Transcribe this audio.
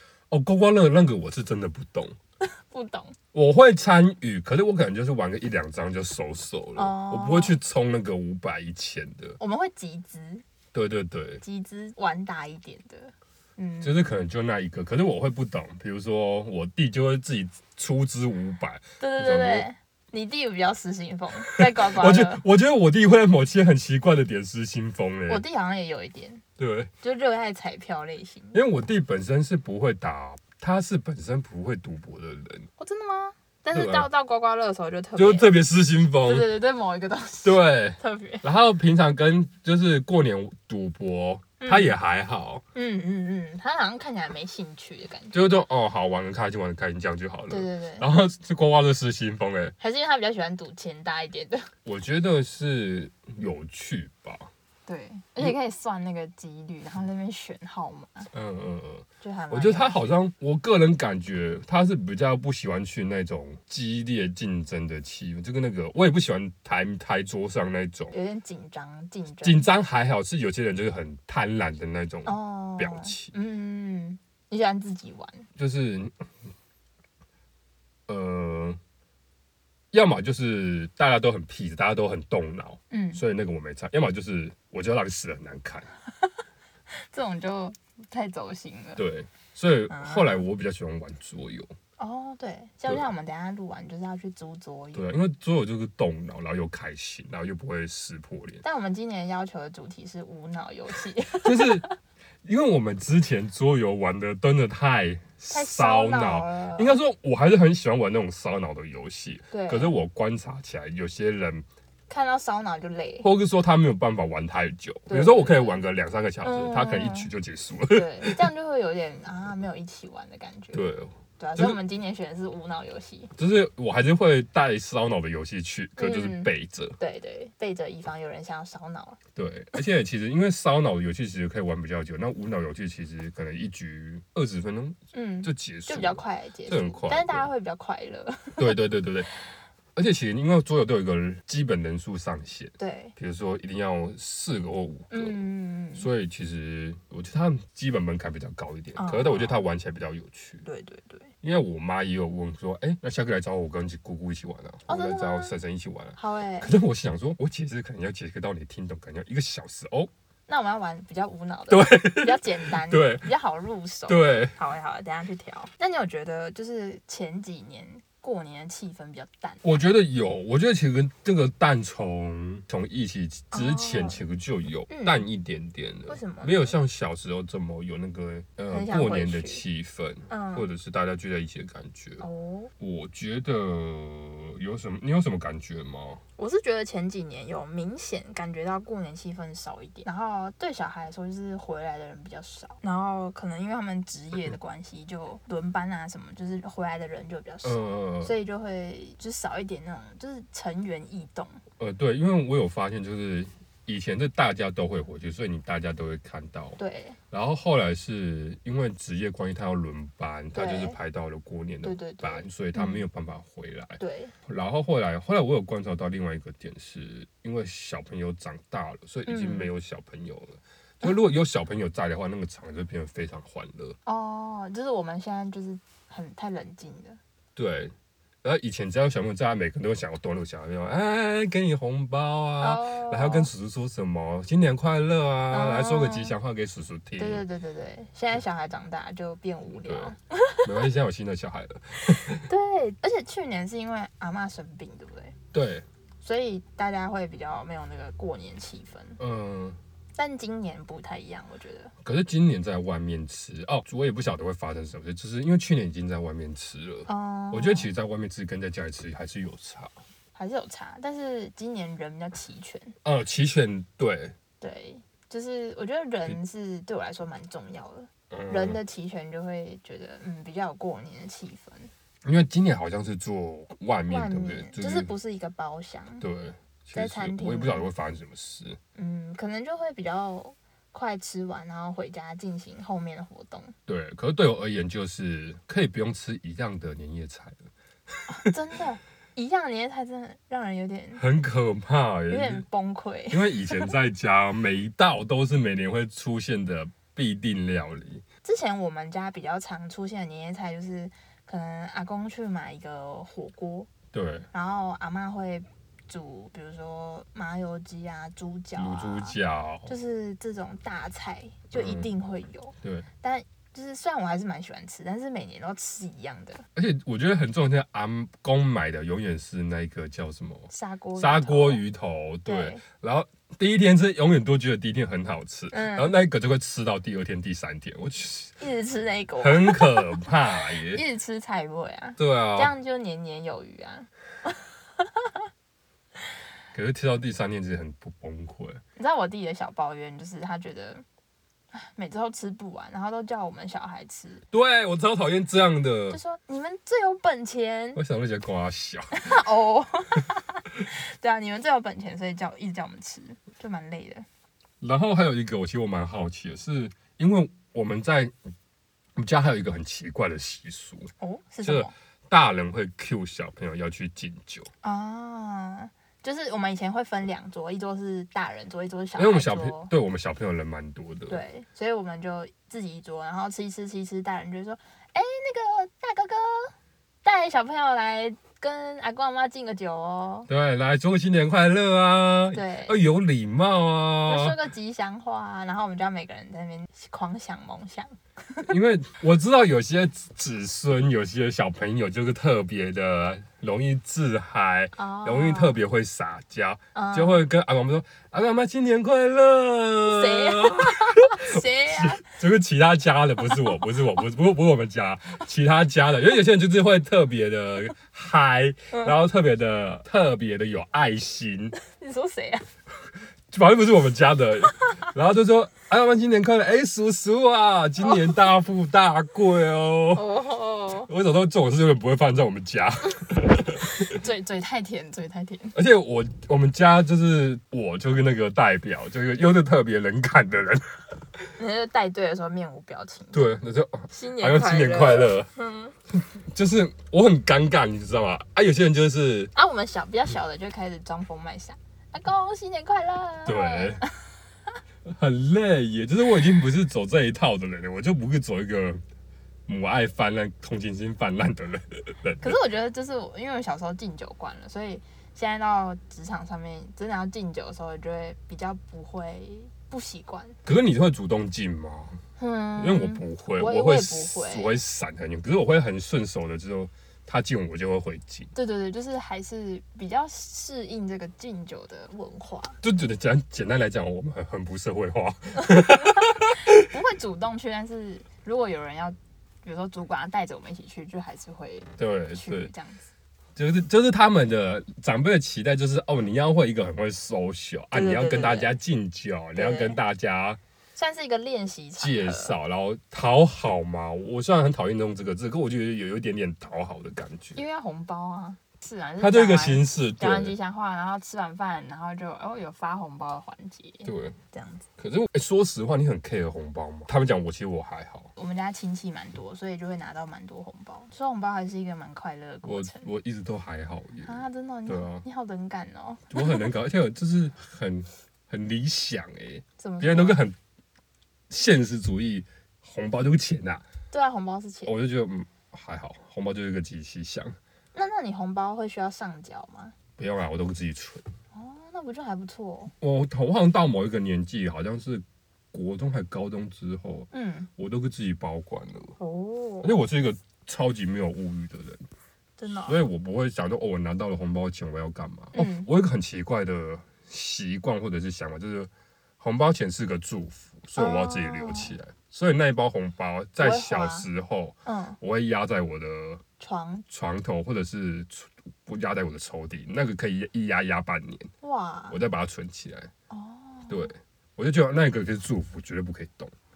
哦，刮刮乐那个我是真的不懂，不懂我会参与，可是我可能就是玩个一两张就收手了，哦我不会去冲那个五百一千的。我们会集资，对对对，集资玩大一点的，嗯，就是可能就那一个，可是我会不懂，比如说我弟就会自己出资五百，对对你怎对对，你弟比较失心疯，在刮刮我觉得乐，我觉得我弟会在某些很奇怪的点失心疯哎、我弟好像也有一点，对，就热爱彩票类型。因为我弟本身是不会打，他是本身不会赌博的人，哦，真的吗？但是对啊到到刮刮乐的时候就特别，就特别失心疯对。对对对某一个东西对，啊特别，然后平常跟就是过年赌博，他也还好，嗯嗯嗯，他好像看起来没兴趣的感觉。就是说哦好玩的开心，玩的开心这样就好了。对对对，然后这刮刮乐失心疯哎、还是因为他比较喜欢赌钱大 一点的。我觉得是有趣吧，对，而且可以算那个几率，然后那边选号码，嗯嗯嗯，就还蛮我觉得他好像，我个人感觉他是比较不喜欢去那种激烈竞争的气氛，就跟那个我也不喜欢台台桌上那种有点紧张竞争紧张还好，是有些人就是很贪婪的那种，哦表情嗯，嗯嗯你喜欢自己玩，就是呃，要么就是大家都很痞子，大家都很动脑，嗯，所以那个我没参；要么就是我就让你死得很难看，这种就太走心了。对。所以啊后来我比较喜欢玩桌游，哦，对，像不像我们等一下录完就是要去租桌游？对啊，因为桌游就是动脑，然后又开心，然后又不会撕破脸。但我们今年要求的主题是无脑游 戏，就是因为我们之前桌游玩的真的太太烧烧脑脑，了。应该说我还是很喜欢玩那种烧脑的游戏。对，可是我观察起来，有些人，看到烧脑就累。或是说他没有办法玩太久，比对如说我可以玩个两三个小嗯时，他可能一局就结 束了。对，这样就会有点啊，没有一起玩的感觉。对， 对啊，就是所以我们今年选的是无脑游戏。就是我还是会带烧脑的游戏去，可就是嗯背着。对对，背着以防有人想要烧脑。对，而且其实因为烧脑的游戏其实可以玩比较久，那无脑游戏其实可能一局二十分钟嗯，就结束，就比较。快结这很束快，但是大家对会比较快乐。对对对对对，而且其实因为桌游都有一个基本人数上限，对，比如说一定要四个或五个，嗯，所以其实我觉得它基本门槛比较高一点，哦可是我觉得它玩起来比较有趣。对对对，因为我妈也有问说，哎、那下课来找我跟姑姑一起玩啊，哦或者真的找吗婶婶一起玩啊。好哎可，是我想说，我解释可能要解释到你听懂，可能要一个小时哦。那我们要玩比较无脑的，对比较简单，对比较好入手。对，好欸好欸，等一下去调。那你有觉得就是前几年过年的气氛比较淡？我觉得有，我觉得其实这个蛋从从疫情之前哦其实就有嗯淡一点点了，为什么呢没有像小时候这么有那个呃很想过年的回去气氛，嗯或者是大家聚在一起的感觉。哦，我觉得有什么？你有什么感觉吗？我是觉得前几年有明显感觉到过年气氛少一点，然后对小孩来说就是回来的人比较少，然后可能因为他们职业的关系，就轮班啊什么，就是回来的人就比较少。呃所以就会就少一点那种，就是成员异动，呃，对，因为我有发现，就是以前是大家都会回去，所以你大家都会看到。对然后后来是因为职业关系，他要轮班，他对就是排到了过年的对对嗯对班，所以他没有办法回来。对，然后后来，后来我有观察到另外一个点是，因为小朋友长大了，所以已经嗯没有小朋友了。就如果有小朋友在的话，那个场就变得非常欢乐。哦，就是我们现在就是很太冷静了，对，然后以前只要有小朋友在，每个人都会想要端那个小朋友，哎，给你红包啊，哦然后跟叔叔说什么新年快乐啊，哦来说个吉祥话给叔叔听。对对对对对，现在小孩长大就变无聊对。啊没关系，现在有新的小孩了。对，而且去年是因为阿嬷生病，对不对？对，所以大家会比较没有那个过年气氛，嗯，但今年不太一样，我觉得。可是今年在外面吃哦，我也不晓得会发生什么事，就是因为去年已经在外面吃了。哦、我觉得其实在外面吃跟在家里吃还是有差。还是有差，但是今年人比较齐全，呃，齐全对，对，就是我觉得人是对我来说蛮重要的，嗯人的齐全就会觉得嗯比较有过年的气氛。因为今年好像是做外面，外对不嗯对面？就是不是一个包厢，对，其在实餐厅我也不晓得会发生什么事。嗯，可能就会比较快吃完，然后回家进行后面的活动，对，可是对我而言，就是可以不用吃一样的年夜菜了，真的，一样的年夜菜真的让人有点很可怕有点耶。崩溃。 因为以前在家，每一道都是每年会出现的必定料理。之前我们家比较常出现的年夜菜就是，可能阿公去买一个火锅，对，然后阿嬷会煮，比如说麻油鸡啊、猪脚卤啊，猪脚，嗯就是这种大菜就一定会有。对，但就是虽然我还是蛮喜欢吃，但是每年都吃一样的而且我觉得很重要，是阿公买的永远是那个叫什么砂锅砂锅鱼鱼头，头。对，，然后第一天吃，永远都觉得第一天很好吃，嗯然后那一个就会吃到第二天、第三天，我去，一直吃那一锅，很可怕一耶。 直吃菜味啊，对这啊，样就年年有余啊。可是吃到第三天其实很不崩溃。你知道我弟的小抱怨就是他觉得。唉每次都吃不完，然后都叫我们小孩吃，对我超讨厌这样的就，说你们最有本钱我想那些瓜小，哦。 对啊，你们最有本钱，所以叫一直叫我们吃，就蛮累的。然后还有一个，我其实我蛮好奇的是，因为我们在我们家还有一个很奇怪的习俗，哦，是什就么是？大人会 cue 小朋友要去敬酒，啊，就是我们以前会分两桌，一桌是大人桌，一桌是小因孩为我桌。们小朋友对我们小朋友人蛮多的，，对，所以我们就自己一桌，然后吃一吃吃一吃，大人就说：“哎、那个大哥哥，带小朋友来跟阿公阿妈敬个酒哦，对，来祝新年快乐啊，对要有礼貌就说啊，个吉祥话啊。”然后我们就要每个人在那边狂想猛想，因为我知道有些子孙，有些小朋友就是特别的容易自嗨，哦，容易特别会撒娇，嗯就会跟阿公阿嬷说：“阿公阿妈新年快乐。”啊谁啊呀谁啊呀、 就是其他家的，不是我，不 是我，不是不是不是我们家，其他家的，因为有些人就是会特别的嗨，然后特别的特别的有爱心，你说谁啊呀、反正不是我们家的，然后就说：“阿公阿妈新年快乐！”哎、叔叔啊，今年大富大贵哦。哦，我想说这种事永远不会发生在我们家，嘴嘴太甜，嘴太甜。而且我我们家就是我就是那个代表，就是又是特别能干的人。你就带队的时候面无表情，对，那就新好像年新年快乐。嗯就是我很尴尬，你知道吗？啊，有些人就是啊，我们小比较小的就开始装疯卖傻，阿公新年快乐。对，很累耶。就是我已经不是走这一套的人了，我就不是走一个母爱泛滥、同情心泛滥的人。可是我觉得，就是我因为我小时候敬酒惯了，所以现在到职场上面真的要敬酒的时候，就会比较不会不不习惯。可是你会主动进吗？嗯，因为我不会，我也我嗯我会也不会我会闪很远，可是我会很顺手的，就他进我就会回进，对对对，就是还是比较适应这个敬酒的文 化，就觉得简简单来讲，我们很很不社会化。嗯不会主动去，但是如果有人要，比如说主管要带着我们一起去，就还是会对去对，这样子。就是就是他们的长辈的期待就是哦，你要会一个很会 social 啊，对对你要对跟对大对家敬酒，你要对跟大家算是一个练习场合介，绍，然后讨好嘛。我虽然很讨厌用这个字，可我觉得有有一点点讨好的感觉。因为要红包啊，是啊，它就一个形形式，讲完吉对祥话，然后吃完饭，然后就哦有发红包的环节，对。这样子。可是我、欸说实话，你很 care 红包吗？他们讲我其实我还好，我们家亲戚蛮多，所以就会拿到蛮多红包，收红包还是一个蛮快啊乐的过我程。我一直都还好耶，啊，真的哦，你对好、啊你好能感哦，我很能搞，而且我就是很很理想哎、怎么说别人都跟很现实主义，红包就是钱呐、对啊，红包是钱。我就觉得嗯还好，红包就是一个机器箱，那那你红包会需要上缴吗？不用啦，我都自己存。哦，那不就还不错、哦。我我好像到某一个年纪，好像是国中还高中之后，嗯，我都是自己保管了，哦而且，我是一个超级没有物欲的人。真的、所以我不会想说哦，我拿到了红包钱我要干嘛？哦嗯，我有一个很奇怪的习惯或者是想法，就是红包钱是个祝福，所以我要自己留起哦来。所以那一包红包在小时候，嗯，我会压在我的床床头或者是不压在我的抽屉，那个可以一压压半年，哇我，再把它存起来。哦，对，我就觉得那个是祝福，绝对不可以动。